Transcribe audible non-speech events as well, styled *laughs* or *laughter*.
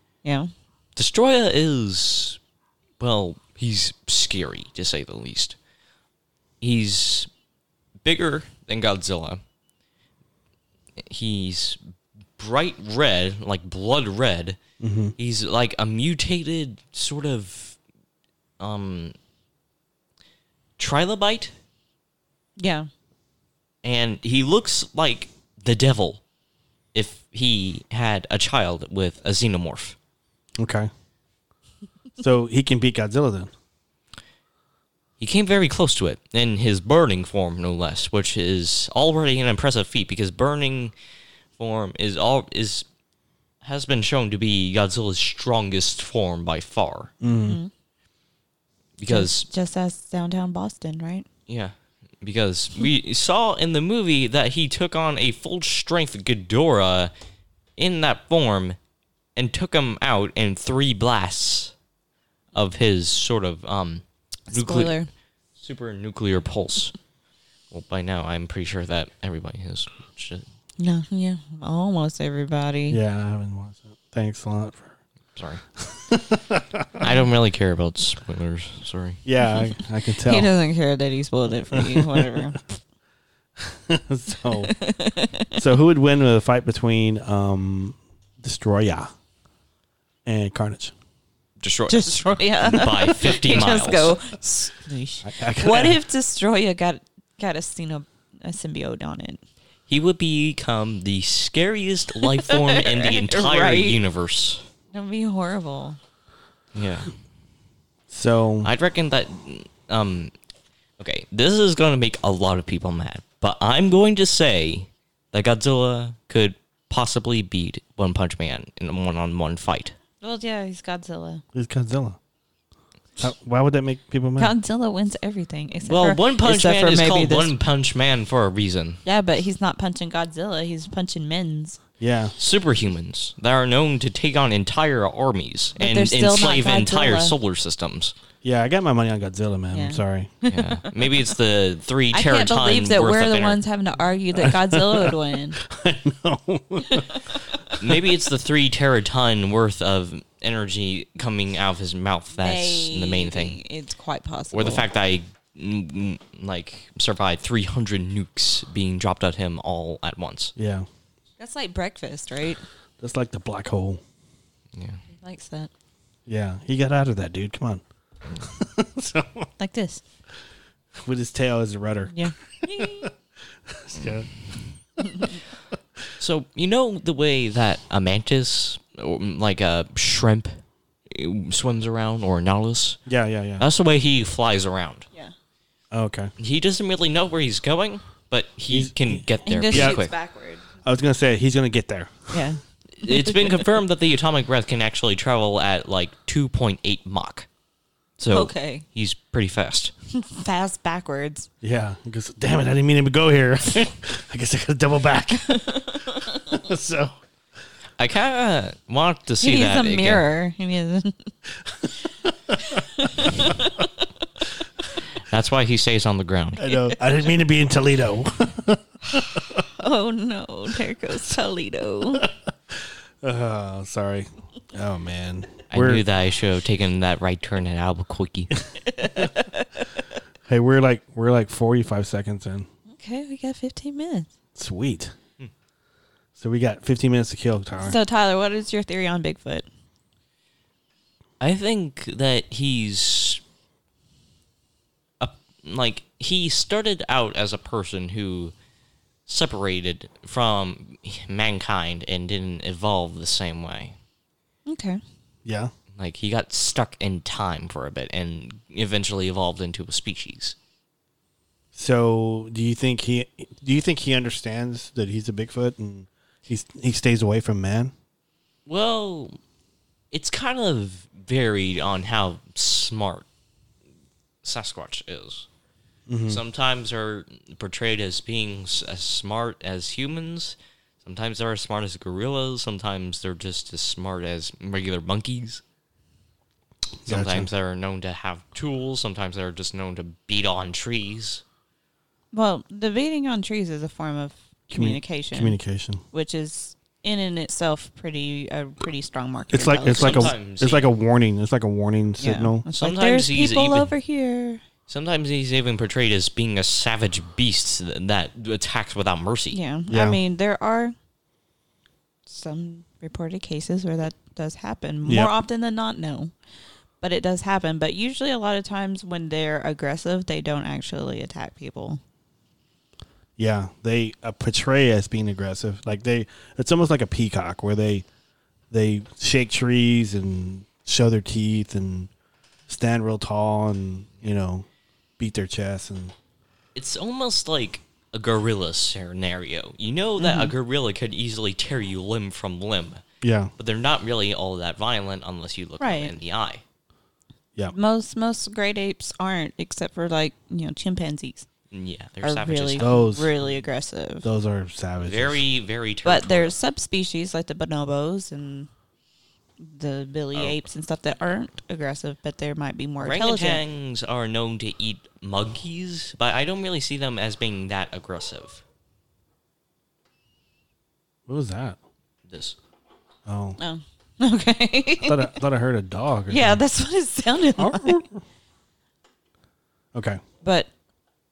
Yeah. Destroyer is, well, he's scary to say the least. He's bigger than Godzilla. He's bright red, like blood red. He's like a mutated sort of um trilobite Yeah. and he looks like the devil if he had a child with a xenomorph. Okay. so he can beat Godzilla then. He came very close to it in his burning form, no less, which is already an impressive feat because burning form is all is has been shown to be Godzilla's strongest form by far. Mm-hmm. Because Just ask downtown Boston, right? yeah, because we saw in the movie that he took on a full strength Ghidorah in that form and took him out in three blasts of his sort of um nuclear Spoiler. super nuclear pulse. well, by now I'm pretty sure that everybody has shit. No, yeah. Almost everybody. Yeah, I haven't watched it. Thanks a lot for. *laughs* Sorry. I don't really care about spoilers. Sorry. *laughs* Yeah, I, I can tell. *laughs* He doesn't care that he spoiled it for you, whatever. *laughs* so, so who would win a fight between um, Destroya and Carnage? Destroy Destroy *laughs* by 50 miles. Just go. "Sneesh." *laughs* What if Destroya got got a, Ceno, a symbiote on it? He would become the scariest life form *laughs* in the entire Right. universe. That'd be horrible. Yeah. So I'd reckon that. Um, okay, this is going to make a lot of people mad, but I'm going to say that Godzilla could possibly beat One Punch Man in a one-on-one fight. Well, yeah, he's Godzilla. it's Godzilla. How, why would that make people mad? Godzilla wins everything. Except Well, for, One Punch except Man for is maybe called this- One Punch Man for a reason. Yeah, but he's not punching Godzilla. He's punching men's. yeah, Superhumans that are known to take on entire armies But and they're still not enslave entire Godzilla. solar systems. yeah. I got my money on Godzilla, man. Yeah. I'm sorry. Yeah. Maybe it's the three *laughs* I can't teraton believe that worth we're of the inter- ones having to argue that Godzilla would *laughs* win. Maybe it's the three teraton worth of energy coming out of his mouth. That's the main thing. Maybe. It's quite possible. Or the fact that I mm, mm, like survived 300 nukes being dropped at him all at once. Yeah, that's like breakfast, right? that's like the black hole. He likes that. Yeah, he got out of that, dude. Come on, Like this. with his tail as a rudder. *laughs* Yeah. Yeah. So you know the way that a mantis, or mm, like a shrimp, eh, swims around, or a nautilus. Yeah, yeah, yeah. That's the way he flies around. yeah. Okay. He doesn't really know where he's going, but he can get He there just pretty shoots quick. backward. I was gonna say he's gonna get there. Yeah. it's been confirmed that the atomic breath can actually travel at like 2.8 Mach. So Okay. he's pretty fast. Fast backwards. Yeah, he goes, damn it, I didn't mean him to go here. *laughs* I guess I gotta double back. *laughs* so I kind of want to see he needs that a again. mirror. He needs That's why he stays on the ground. I know I didn't mean to be in Toledo. *laughs* *laughs* Oh no, there goes *laughs* Toledo. oh, sorry. Oh man, I knew that I should have taken that right turn *laughs* at Albuquerque. Hey, we're like we're like forty-five seconds in. okay, we got 15 minutes. Sweet. Hmm. So we got fifteen minutes to kill, Tyler. So Tyler, what is your theory on Bigfoot? I think that he's a, like he started out as a person who separated from mankind and didn't evolve the same way. Okay. yeah. Like he got stuck in time for a bit and eventually evolved into a species. So do you think he do you think he understands that he's a Bigfoot and he's he stays away from man? Well, it's kind of varied on how smart Sasquatch is. Sometimes are portrayed as being s- as smart as humans. Sometimes they're as smart as gorillas. Sometimes they're just as smart as regular monkeys. Sometimes they're known to have tools. Sometimes they're just known to beat on trees. Well, the beating on trees is a form of communication, Communication. which is in and itself pretty a pretty strong market. It's like it's like a Sometimes it's he- like a warning. It's like a warning signal. Sometimes Sometimes there's he's people even- over here. Sometimes he's even portrayed as being a savage beast that attacks without mercy. Yeah. Yeah. I mean, there are some reported cases where that does happen. More Yep. often than not, no. But it does happen. But usually, a lot of times when they're aggressive, they don't actually attack people. Yeah, they uh, portray as being aggressive. Like they, it's almost like a peacock where they they shake trees and show their teeth and stand real tall and you know beat their chest and It's almost like a gorilla scenario. You know that Mm-hmm. a gorilla could easily tear you limb from limb, yeah, but they're not really all that violent unless you look Right. them in the eye. yeah, Most most great apes aren't, except for like you know chimpanzees Mm, Yeah, they're are savages. really Those- really aggressive. those are savage. Very, very terrible. But there's subspecies like the bonobos and the billy apes and stuff that aren't aggressive, but they might be more intelligent. orangutans are known to eat monkeys, but I don't really see them as being that aggressive. What was that? This. Oh, Oh, *laughs* okay. I thought I, thought I heard a dog. or Yeah, that's what it sounded Oh. *laughs* like. something. Okay. But